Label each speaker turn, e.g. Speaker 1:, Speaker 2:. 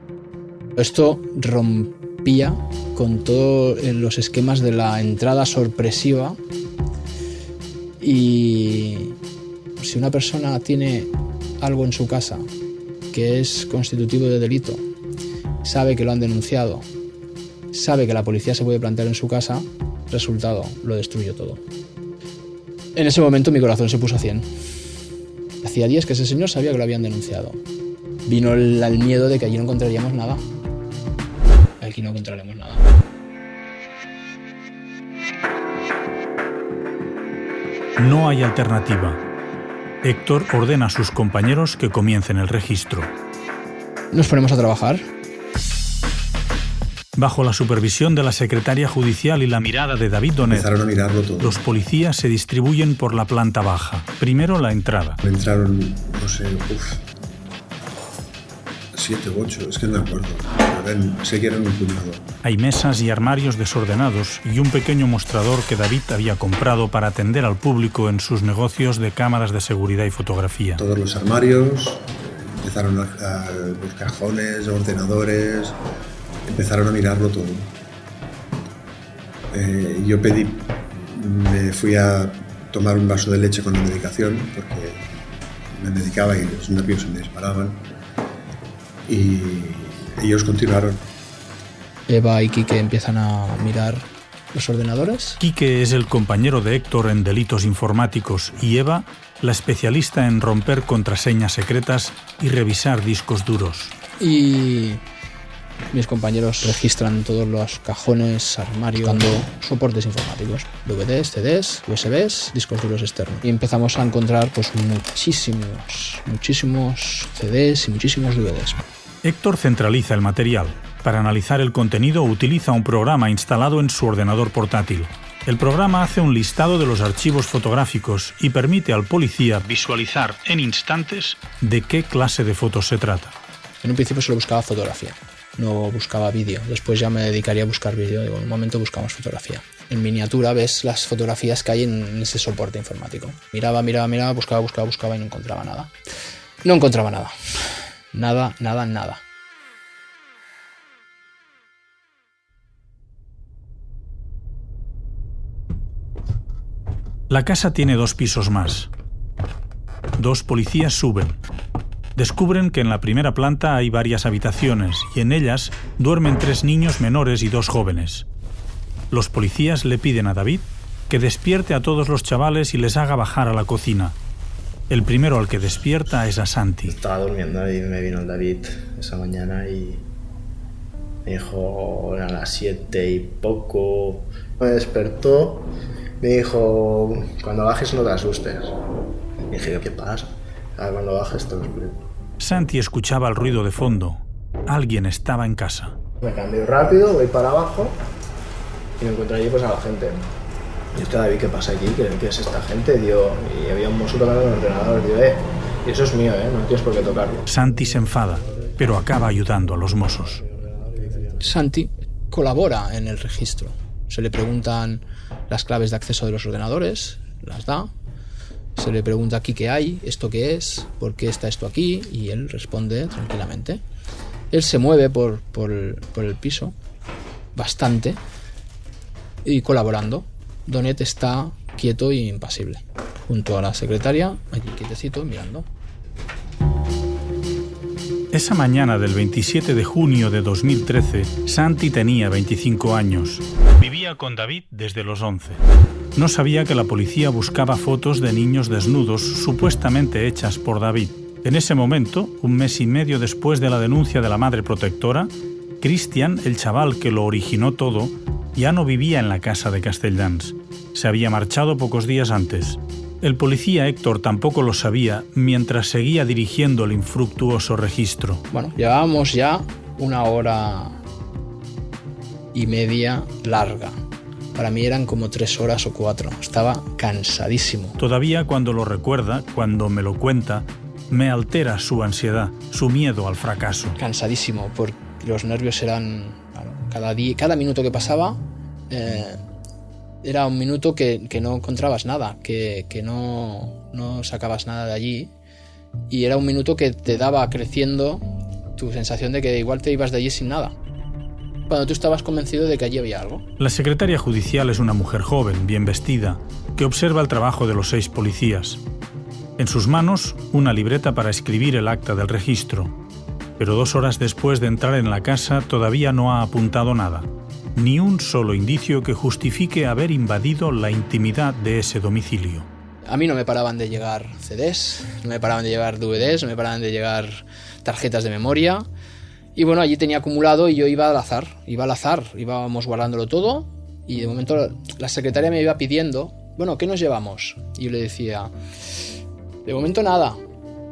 Speaker 1: Esto rompía con todos los esquemas de la entrada sorpresiva y si una persona tiene algo en su casa que es constitutivo de delito, sabe que lo han denunciado, sabe que la policía se puede plantear en su casa, resultado, lo destruyó todo. En ese momento mi corazón se puso a 100. Hacía días que ese señor sabía que lo habían denunciado. Vino el, el miedo de que allí no encontraríamos nada. Aquí no encontraremos nada.
Speaker 2: No hay alternativa. Héctor ordena a sus compañeros que comiencen el registro.
Speaker 1: Nos ponemos a trabajar.
Speaker 2: Bajo la supervisión de la secretaria judicial y la mirada de David Donet,
Speaker 3: Empezaron a mirarlo todo.
Speaker 2: los policías se distribuyen por la planta baja. Primero la entrada.
Speaker 3: Me entraron, no sé, uf, siete u ocho, es que no me acuerdo. Eran- sé que eran un puñado.
Speaker 2: Hay mesas y armarios desordenados y un pequeño mostrador que David había comprado para atender al público en sus negocios de cámaras de seguridad y fotografía.
Speaker 3: Todos los armarios, empezaron a, a- los cajones, ordenadores, empezaron a mirarlo todo. Eh, yo pedí, me fui a tomar un vaso de leche con la medicación porque me medicaba y los nervios se me disparaban. Y ellos continuaron.
Speaker 1: Eva y Quique empiezan a mirar los ordenadores.
Speaker 2: Quique es el compañero de Héctor en delitos informáticos y Eva, la especialista en romper contraseñas secretas y revisar discos duros.
Speaker 1: Y mis compañeros registran todos los cajones, armarios, buscando soportes informáticos, DVDs, CDs, USBs, discos duros externos. Y empezamos a encontrar pues muchísimos, muchísimos CDs y muchísimos DVDs.
Speaker 2: Héctor centraliza el material. Para analizar el contenido utiliza un programa instalado en su ordenador portátil. El programa hace un listado de los archivos fotográficos y permite al policía visualizar en instantes de qué clase de fotos se trata.
Speaker 1: En un principio solo buscaba fotografía, no buscaba vídeo. Después ya me dedicaría a buscar vídeo. En un momento buscamos fotografía. En miniatura ves las fotografías que hay en ese soporte informático. Miraba, miraba, miraba, buscaba, buscaba, buscaba y no encontraba nada. No encontraba nada. Nada, nada, nada.
Speaker 2: La casa tiene dos pisos más. Dos policías suben. Descubren que en la primera planta hay varias habitaciones y en ellas duermen tres niños menores y dos jóvenes. Los policías le piden a David que despierte a todos los chavales y les haga bajar a la cocina. El primero al que despierta es a Santi.
Speaker 4: Estaba durmiendo y me vino el David esa mañana y me dijo, eran las siete y poco. Me despertó me dijo, cuando bajes no te asustes. Y dije, ¿qué pasa? Ah, cuando bajes te lo explico.
Speaker 2: Santi escuchaba el ruido de fondo. Alguien estaba en casa.
Speaker 4: Me cambio rápido, voy para abajo y me encuentro allí pues a la gente. Y esto David, ¿qué pasa aquí? ¿Qué, es esta gente? y había un mozo tocando el ordenador. Digo, eh, y eso es mío, ¿eh? No tienes por qué tocarlo.
Speaker 2: Santi se enfada, pero acaba ayudando a los mozos.
Speaker 1: Santi colabora en el registro. Se le preguntan las claves de acceso de los ordenadores, las da. Se le pregunta aquí qué hay, esto qué es, por qué está esto aquí, y él responde tranquilamente. Él se mueve por, por, el piso bastante y colaborando. Donet está quieto y impasible, junto a la secretaria, aquí quietecito, mirando.
Speaker 2: Esa mañana del 27 de junio de 2013, Santi tenía 25 años. Vivía con David desde los 11. No sabía que la policía buscaba fotos de niños desnudos supuestamente hechas por David. En ese momento, un mes y medio después de la denuncia de la madre protectora, Cristian, el chaval que lo originó todo, ya no vivía en la casa de Castelldans. Se había marchado pocos días antes. El policía Héctor tampoco lo sabía mientras seguía dirigiendo el infructuoso registro.
Speaker 1: Bueno, llevábamos ya una hora y media larga. Para mí eran como tres horas o cuatro. Estaba cansadísimo.
Speaker 2: Todavía cuando lo recuerda, cuando me lo cuenta, me altera su ansiedad, su miedo al fracaso.
Speaker 1: Cansadísimo, porque los nervios eran... cada, día, cada minuto que pasaba... Eh, era un minuto que, no encontrabas nada, que, no, no, sacabas nada de allí. Y era un minuto que te daba creciendo tu sensación de que igual te ibas de allí sin nada. Cuando tú estabas convencido de que allí había algo.
Speaker 2: La secretaria judicial es una mujer joven, bien vestida, que observa el trabajo de los seis policías. En sus manos, una libreta para escribir el acta del registro. Pero dos horas después de entrar en la casa todavía no ha apuntado nada ni un solo indicio que justifique haber invadido la intimidad de ese domicilio.
Speaker 1: A mí no me paraban de llegar CDs, no me paraban de llegar DVDs, no me paraban de llegar tarjetas de memoria. Y bueno, allí tenía acumulado y yo iba al azar, iba al azar, íbamos guardándolo todo y de momento la secretaria me iba pidiendo, bueno, ¿qué nos llevamos? Y yo le decía, de momento nada,